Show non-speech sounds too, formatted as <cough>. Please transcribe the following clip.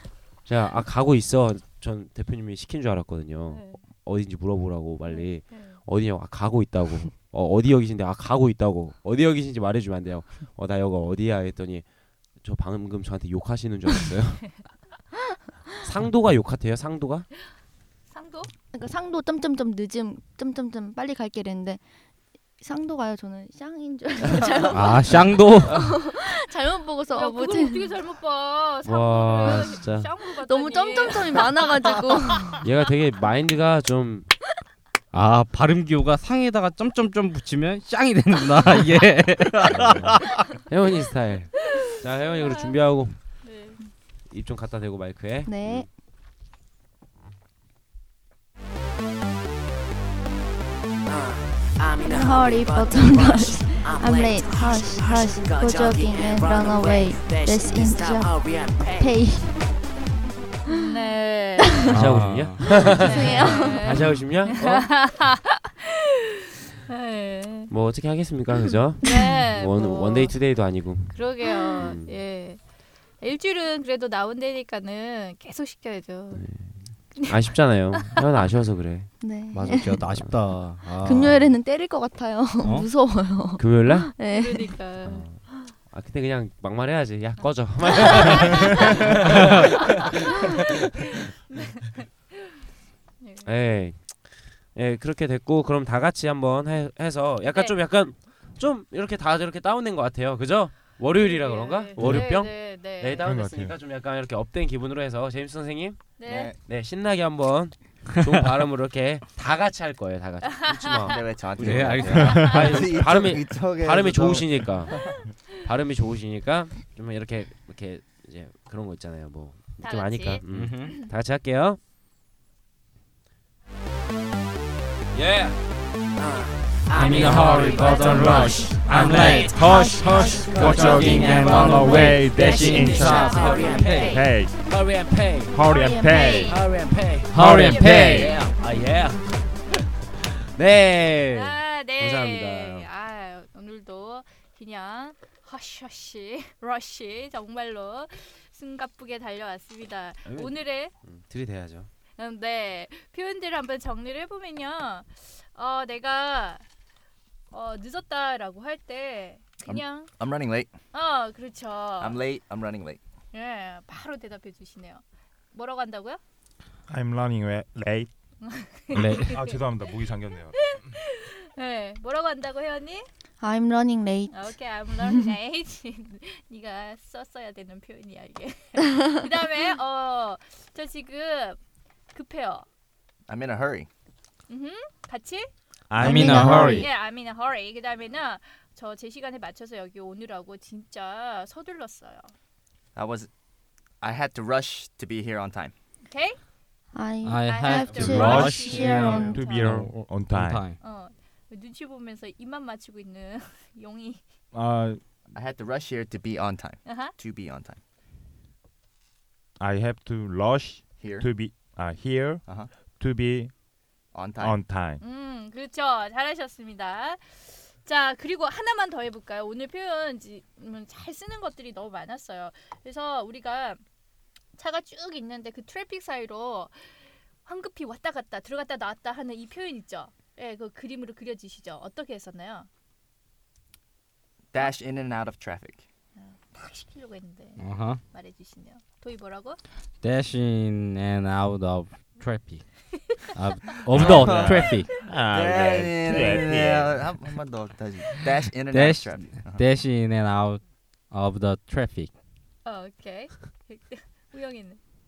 자, 아 가고 있어. 전 대표님이 시킨 줄 알았거든요. 네. 어딘지 물어보라고 빨리. 네. 어디냐고 아 가고 있다고 어 어디 여기신데 아 가고 있다고 어디 여기신지 말해주면 안 돼요 어 나 여기 어디야 했더니 저 방금 저한테 욕하시는 줄 알았어요 <laughs> 상도가 욕같아요 상도가 상도? 그러니까 상도 점점점 늦음 점점점 빨리 갈게 이랬는데 상도 가요 저는 샹인 줄 알고 <laughs> 잘못 아 샹도. 잘못 보고서 야, 어, 그걸 뭐지? 어떻게 잘못 봐. 와 상도를 진짜 쌍으로 봤더니. 너무 점점점이 <laughs> 많아가지고 얘가 되게 마인드가 좀 아 발음 기호가 상에다가 점점점 붙이면 샹이 되는구나 이게. 혜원이 스타일 자 혜원이 그럼 준비하고 네. 입 좀 갖다 대고 마이크에 네. uh, I'm in a Hurry, hurry, but but don't don't rush. rush. I'm late. Hush, hush. Go jogging and run away. Let's Dash into into shop, hurry and pay. 페이. 네. 다시 하고 싶냐 아. 죄송해요. 다시 하고 싶냐 어? 네. 뭐 어떻게 하겠습니까 그죠 네. 원 뭐, 원데이 투데이도 아니고 그러게요. 음. 예. 일주일은 그래도 나온다니까는 계속 시켜야죠. 네. 아쉽잖아요 혜원 아쉬워서 그래 네. 맞아, 진짜 아쉽다. 아. 금요일에는 때릴 것 같아요. <laughs> 어? 무서워요. 금요일날 네. 그러니까. 아 근데 그냥 막말 해야지. 아. 야 <laughs> 꺼져. 예. 예 그렇게 됐고 그럼 다 같이 한번 해, 해서 약간 네. 좀 약간 좀 이렇게 다 이렇게 다운된 것 같아요. 그죠? 월요일이라 그런가? 네. 월요병? 네, 네, 네. 네. 그런 것 다운됐으니까 좀 약간 이렇게 업된 기분으로 해서 제임스 선생님 네. 네 신나게 한번 좋은 발음으로 이렇게 다 같이 할 거예요. 다 같이. 웃지 마. 근데 왜 저한테? 네, 그래요? 알겠습니다. 아니, 이쪽- 발음이 이쪽에서도- 발음이 좋으시니까 <laughs> 발음이 좋으시니까 좀 이렇게 이렇게 이제 그런 거 있잖아요 뭐 다 느낌 같이. 아니까 음. 다 같이 할게요 예 Uh, I'm in a hurry, but don't rush. I'm late. Hush, hush. Go jogging and run away. 네. Dashing in traffic. traffic. Hurry and pay. Hey, Hurry and pay. hurry and pay. Hurry and pay. Hurry and pay. Yeah. 아 예. <laughs> 네. 아, 네. 감사합니다. 아, 오늘도 그냥 허쉬허쉬 <laughs> 러쉬 정말로 숨가쁘게 달려왔습니다. 음. 오늘의 들이대야죠. 음, 네 표현들을 한번 정리를 해보면요. 어, 내가 어, 늦었다라고 할 때 그냥 I'm running late. 어 그렇죠. I'm late. I'm running late. 예 바로 대답해 주시네요. 뭐라고 한다고요? I'm running wa- late. <laughs> 네. 아 죄송합니다. 목이 잠겼네요. 네 뭐라고 한다고 회원님? I'm running late. 아, 오케이 I'm running late. <laughs> 네가 썼어야 되는 표현이야 이게. <laughs> 그다음에 어저 지금 급해요. I'm in a hurry. 같이? I'm in a hurry. 예, I'm in a hurry. 그다음에는 저 제 시간에 맞춰서 여기 오느라고 진짜 서둘렀어요. I was. I had to rush to be here on time. 오케이? I 아, I have to to rush here on To time. be on, on time. 어. 눈치 보면서 입만 맞추고 있는 <laughs> 용이. 아 I had to rush here to be on time. 아하. To be on time. I have to rush Here. to be 아 here Uh-huh. to be On time. on time. 음, 그렇죠. 잘하셨습니다. 자, 그리고 하나만 더 해볼까요? 오늘 표현 지- 음, 잘 쓰는 것들이 너무 많았어요. 그래서 우리가 차가 쭉 있는데 그 트래픽 사이로 황급히 왔다 갔다 들어갔다 나왔다 하는 이 표현 있죠? 예, 그 그림으로 그려지시죠? 어떻게 했었나요? Dash in and out of traffic. 딱 시키려고 했는데 어허. 말해주시네요. 도희 뭐라고? Uh-huh. Dash in and out of <laughs> traffic. 아, of the traffic. 아, 네. Dash in and out- 한- 한번 더 다시. Dash in and Dash- out of traffic. Uh-huh. Dash in and out of the traffic. 어, 오케이. <laughs> 우영이는?